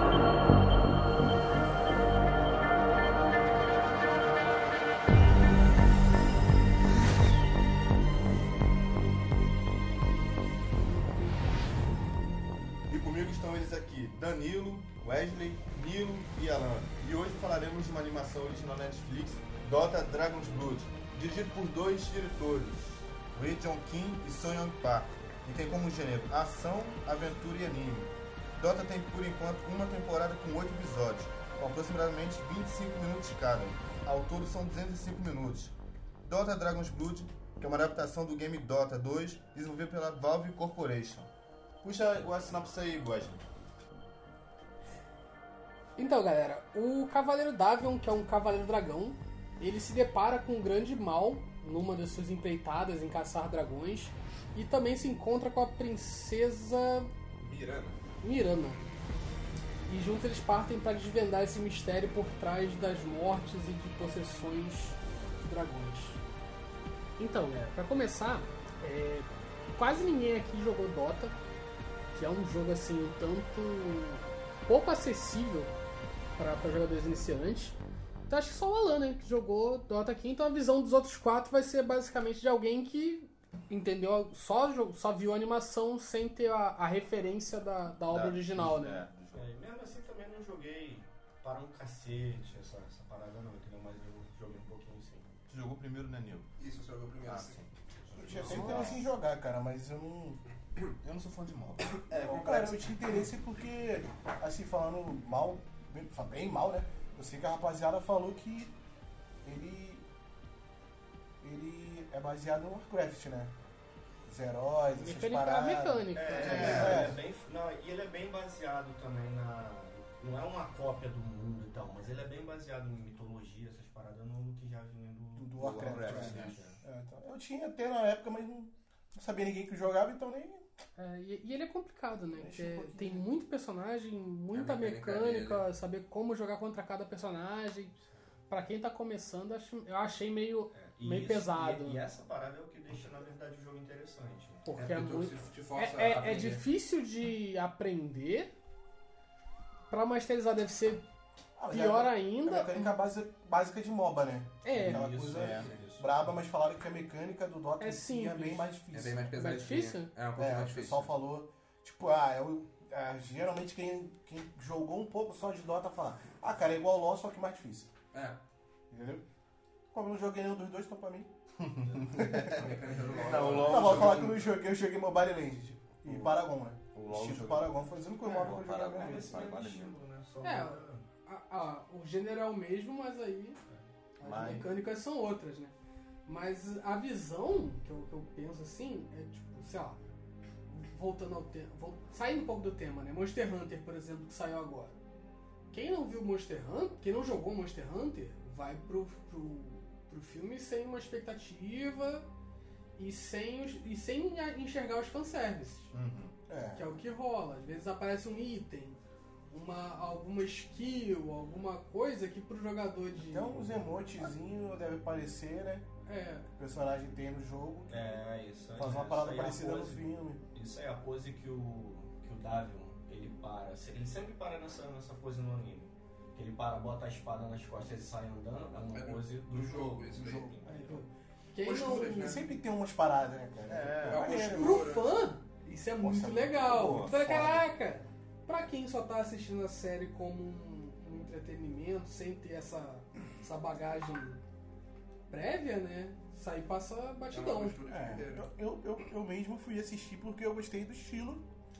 E comigo estão eles aqui, Danilo, Wesley, Nilo e Alan. E hoje falaremos de uma animação original da Netflix, Dota Dragon's Blood, dirigido por dois diretores, Lee Jong Kim e Song Young Park, e tem como gênero ação, aventura e anime. Dota tem por enquanto uma temporada com oito episódios, com aproximadamente 25 minutos cada. Ao todo são 205 minutos. Dota Dragon's Blood, que é uma adaptação do game Dota 2, desenvolvido pela Valve Corporation. Puxa o sinopse aí, Wesley. Então, galera, o Cavaleiro Davion, que é um Cavaleiro Dragão, ele se depara com um grande mal numa das suas empreitadas em caçar dragões e também se encontra com a princesa Miranda. Mirana. E juntos eles partem para desvendar esse mistério por trás das mortes e de possessões de dragões. Então, galera, para começar, é, quase ninguém aqui jogou Dota, que é um jogo assim um tanto pouco acessível para jogadores iniciantes. Então acho que só o Alan, né, que jogou Dota aqui, então a visão dos outros quatro vai ser basicamente de alguém que entendeu, só, jo- só viu a animação sem ter a, a referência da, da obra Da- original, né? É, do jogo. É, e mesmo assim também não joguei para um cacete essa, essa parada não, entendeu? Mas eu joguei um pouquinho sim. Tu jogou primeiro, né, Nilo? Isso, você jogou primeiro. Ah, sim. sim. Eu tinha até Sim, interesse tá. em jogar, cara, mas eu não. Eu não sou fã de mob. É, complexo. cara, eu tinha interesse porque, assim, falando mal, bem, fa- bem mal, né? Eu sei que a rapaziada falou que ele. Ele é baseado no Warcraft, né? Os heróis, essas Mecânica, a paradas. mecânica. É, é. ele é bem, não, e ele é bem baseado também na. Não é uma cópia do mundo e tal, mas ele é bem baseado em mitologia, essas paradas no que já vinha do, Do- do Warcraft, né? É, então, eu tinha até na época, mas não, não sabia ninguém que jogava, então nem. É, e, e ele é complicado, né? Mexe Que um é- pouquinho. tem muito personagem, muita É A mecânica mecânica, saber como jogar contra cada personagem. Pra quem tá começando, acho- eu achei meio. É, e Meio pesado. E, e essa parada é o que deixa, na verdade, o jogo interessante. Porque é, o jogo muito. se- te É, força a é- é aprender. difícil de aprender. Pra masterizar deve ser Ah, mas pior é, É a ainda. mecânica base- básica de MOBA, né? É, Aquela Isso, coisa é. isso. braba, mas falaram que a mecânica do Dota É em si é simples. bem mais difícil. É bem mais pesadinho. difícil? um É uma coisa É, mais o pessoal difícil. falou, tipo, ah, eu, ah, geralmente quem, quem jogou um pouco só de Dota fala, ah, cara, é igual ao LoL, só que mais difícil. É, Entendeu? Como eu não joguei nenhum dos dois, então pra mim. a mecânica do LoL. Não, o LoL- Não, vou falar que eu não joguei, eu joguei Mobile Legends tipo, e O- Paragon, né? O O LoL Instinto jogou. Paragon foi o único É, modo que eu o joguei na Paragon minha É vida. esse mesmo estilo, né? Só É, muda- Ah, ah, o gênero é o mesmo, mas aí as Mas- mecânicas são outras, né? Mas a visão que eu, que eu penso assim é tipo, sei lá, voltando ao tema, saindo um pouco do tema, né? Monster Hunter, por exemplo, que saiu agora. Quem não viu Monster Hunter, quem não jogou Monster Hunter, vai pro, pro, pro filme sem uma expectativa e sem, os- e sem enxergar os fanservices. Uhum. É. Que é o que rola. Às vezes aparece um item, uma, alguma skill, alguma coisa que pro jogador de. Então os emotezinhos devem parecer, né? É, O personagem tem no jogo. É, isso aí. Faz uma isso parada aí é a parecida no pose. filme. Isso aí, a pose que o, que o Davion, ele para. Se- Ele sempre para nessa, nessa pose no anime. Que ele para, bota a espada nas costas e sai andando. É uma É do- pose do, do jogo. jogo, isso do aí. jogo. É. aí, pô. então, quem não. Posturas, E né? sempre tem umas paradas, né, cara? É, a maneiro. postura. Pro fã, isso é Nossa, muito é muito legal. boa, Então, foda. caraca! Pra quem só tá assistindo a série como um, um entretenimento, sem ter essa, essa bagagem prévia, né? Isso aí passa É uma batidão. postura É, de primeira. eu, eu, eu mesmo fui assistir porque eu gostei do estilo,